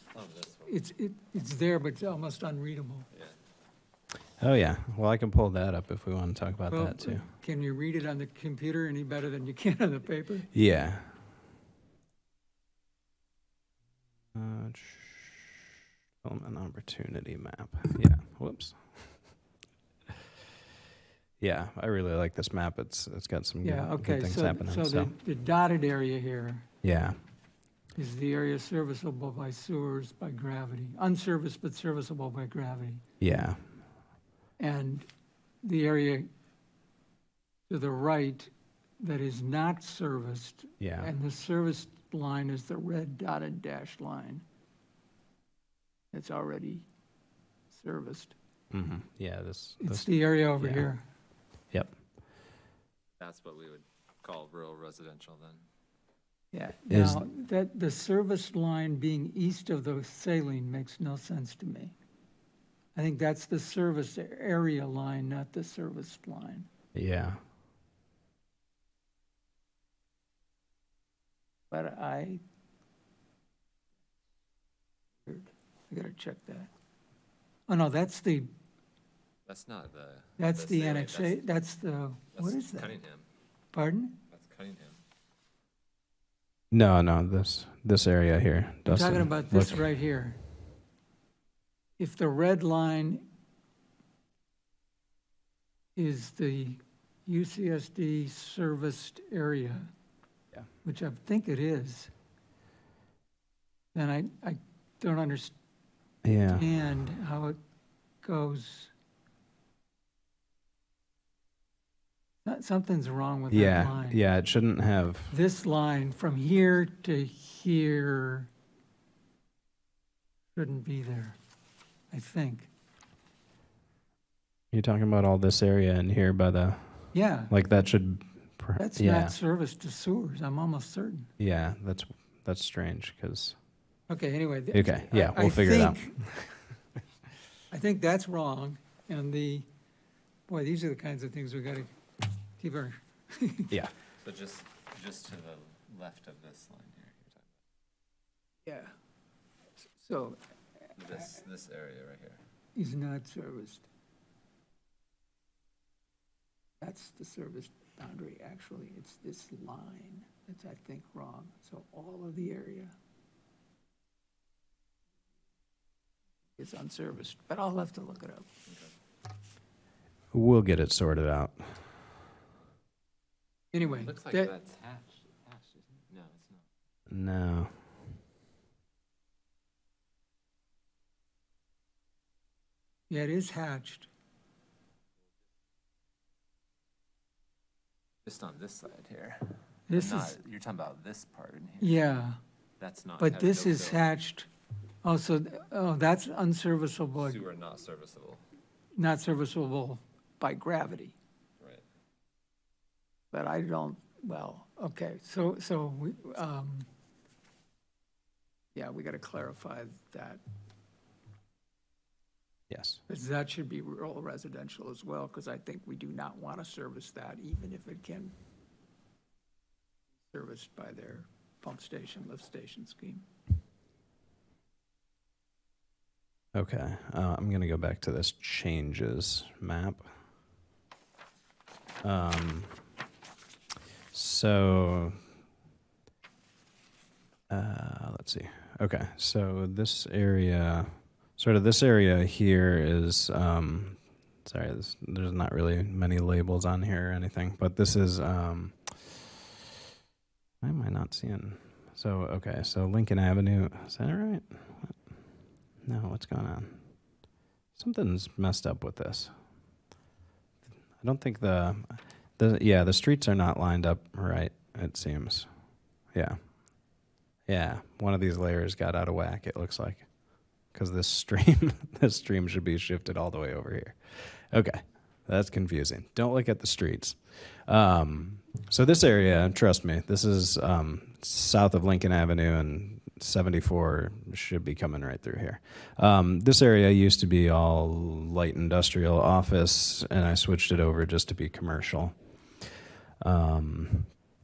Oh, this one, it's, it, it's there, but it's almost unreadable. yeah. Oh yeah. Well, I can pull that up if we want to talk about Well, that too. Can you read it on the computer any better than you can on the Mm, paper? Yeah. Uh, sh- film and opportunity map. Yeah. Whoops. yeah, I really like this map. It's it's got some good, Yeah, good okay, things so, happening. so the the dotted area here yeah, is the area serviceable by sewers by gravity, unserviced but serviceable by gravity. yeah, And the area to the right that is not serviced, yeah. and the serviced line is the red dotted dashed line. It's already serviced. hmm Yeah, this, It's this the area over yeah. here. That's what we would call rural residential then. Yeah. Is- Now, that, the service line being east of the saline makes no sense to me. I think that's the service area line, not the service line. yeah. But I, I gotta check that. Oh, no, that's the, That's not the. that's the area- annexa, that's the, that's- what that's is that? Cunningham, Pardon? that's Cunningham. No, no, this this area here. I'm Dustin, talking about this look- right here. If the red line is the UCSD serviced area, Yeah. which I think it is, then I, I don't Yeah. understand how it goes. That- Something's wrong with that Yeah, line yeah, it shouldn't have. this line from here to here shouldn't be there, I think. You're talking about all this area in here by the Yeah, like that should. per- that's yeah, not service to sewers, I'm almost certain. yeah, that's that's strange because Okay, anyway. th- okay, I- yeah, I we'll figure it out. think- I think that's wrong, and the, boy, these are the kinds of things we gotta keep our, Yeah, So just, just to the left of this line here, you're yeah. So, talking, this, this area right here. is not serviced. That's the service boundary, actually, it's this line that's, I think, wrong, so all of the area is unserviced, but I'll have to look it up. we'll get it sorted out. Anyway, It looks like that, that's hatched, hatched, isn't it? No, it's not. No, yeah, it is hatched, Just on this side here. this Not- is, You're talking about this part in here. yeah, That's not. but had this no is fill. hatched, also, oh, that's unserviceable, Sewer not serviceable, not serviceable by gravity. right? But I don't, well, okay, so, so, we um, yeah, we got to clarify that, yes, 'cause that should be rural residential as well, because I think we do not want to service that, even if it can be serviced by their pump station, lift station scheme. okay. Uh, I'm gonna go back to this changes map. Um, so uh, let's see. Okay, so this area, sort of this area here is. Um, sorry, this, there's not really many labels on here or anything, but this is. Um, why am I not seeing? So okay, so Lincoln Avenue. Is that right? What? No, what's going on? Something's messed up with this. I don't think the, the yeah the streets are not lined up right. It seems, yeah, yeah. One of these layers got out of whack. It looks like, because this stream this stream should be shifted all the way over here. Okay, that's confusing. Don't look at the streets. Um, so this area, trust me, this is um, south of Lincoln Avenue and 74 should be coming right through here. Um, this area used to be all light industrial office, and I switched it over just to be commercial. Um,